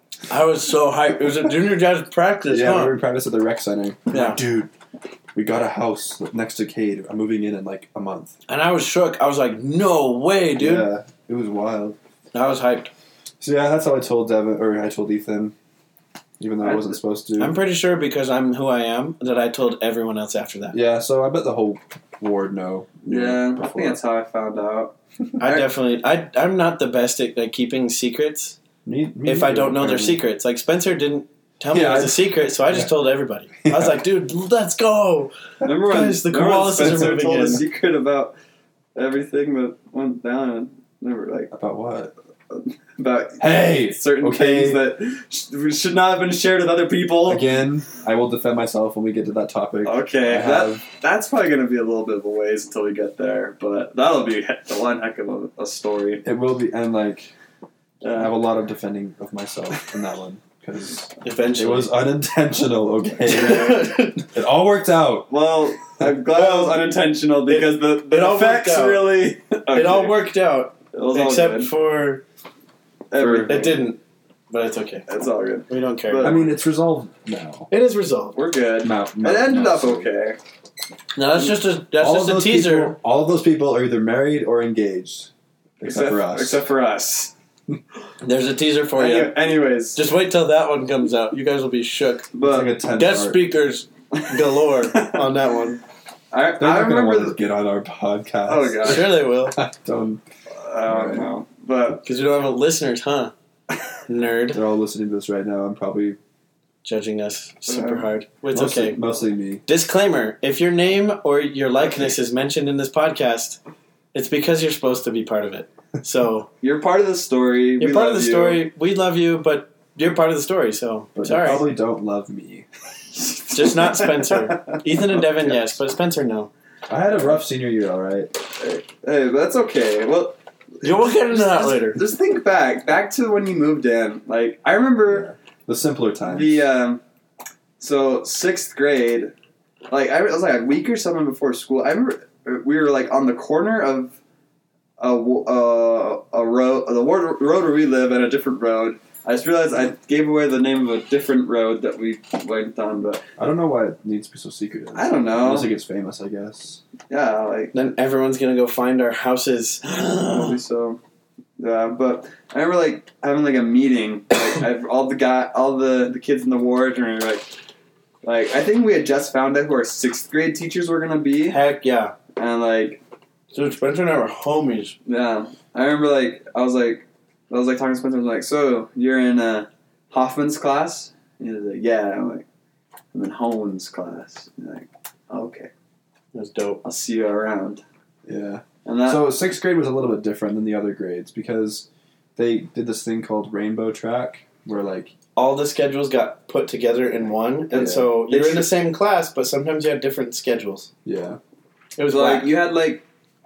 I was so hyped. It was a junior jazz practice, yeah, we were huh? in practice at the rec center. Yeah. dude, we got a house next to Cade. I'm moving in in like a month. And I was shook. I was like, "No way, dude!" Yeah, it was wild. I was hyped. So yeah, that's how I told Devin or I told Ethan, even though I, I- wasn't supposed to. I'm pretty sure because I'm who I am that I told everyone else after that. yeah, so I bet the whole ward know. knew Yeah, I before. think that's how I found out. I I- definitely, I, I'm not the best at like, keeping secrets. Me- me if I don't neither, know their apparently. secrets. Like Spencer didn't tell me Yeah, it was I- a secret, so I just yeah. told everybody. I Yeah. was like, dude, let's go. Remember when, Guys, the remember when koalas are Spencer moving told in. a secret about everything that went down and never like about what? about Hey, certain okay. things that sh- should not have been shared with other Oh. people. Again, I will defend myself when we get to that topic. I Okay, that have- that's probably going to be a little bit of a ways until we get there, but that'll be he- one heck of a, a story. it will be, and like I have Uh, a lot of defending of myself in that one because it Eventually. was unintentional. Okay, it it all worked out. well, I'm glad it was unintentional because the, the it all effects worked out. really. Okay, all worked out, It was all except good. for Everything. it didn't. But it's okay. It's all good. We don't care. But- I mean, it's resolved now. it is resolved. We're good. Now, It ended up okay. Now that's just a that's all of just a those teaser. People, all of those people are either married or engaged, except, for us. Except for us. There's a teaser for Any- you. Anyways, Oh, Just wait till that one comes out. You guys will be shook. it's like but a tent Guest art. speakers galore on that one. I, They're I not going to remember. want to The, get on our podcast. Oh, God. Sure they will, I don't. I don't know, but because we don't have listeners, huh? Nerd. They're all listening to this right now. I'm probably judging us super Whatever. hard. It's mostly, okay. Mostly me. Disclaimer: If your name or your likeness is mentioned in this podcast, it's because you're supposed to be part of it. So You're part of the story. you're we part of the love you. story. We love you, but you're part of the story. So But it's you all right. probably don't love me. Just not Spencer. Ethan and Devin, yes, but Spencer, no. I had a rough senior year, all right. Hey, but that's okay. Well, Yeah, we'll get into that later. Just think back, back to when you moved in. Like I remember The simpler times. The um, so sixth grade, like I it was like a week or something before school. I remember uh, we were like on the corner of a w- uh, a road, the ward- road where we live, and a different road. I just realized I gave away the name of a different road that we went on, but I don't know why it needs to be so secretive. I don't know. Unless it gets famous, I guess. yeah, like Then everyone's gonna go find our houses. Probably so. Yeah, but I remember like having like a meeting. Like I've, all the guy, all the, the kids in the ward, and like, like I think we had just found out who our sixth grade teachers were gonna be, Heck yeah. and like, Dude, Spencer and I were homies. yeah, I remember like I was like, I was like talking to Spencer, I was like, so you're in uh, Hoffman's class? And he was like, yeah. I'm like, I'm in Hohen's class. And like, okay, That's dope. I'll see you around. Yeah. And that, So sixth grade was a little bit different than the other grades because they did this thing called rainbow track, where like All the schedules got put together in one, and Yeah. so They you're in should- the same class, but sometimes you have different schedules. yeah, It was like like you had like,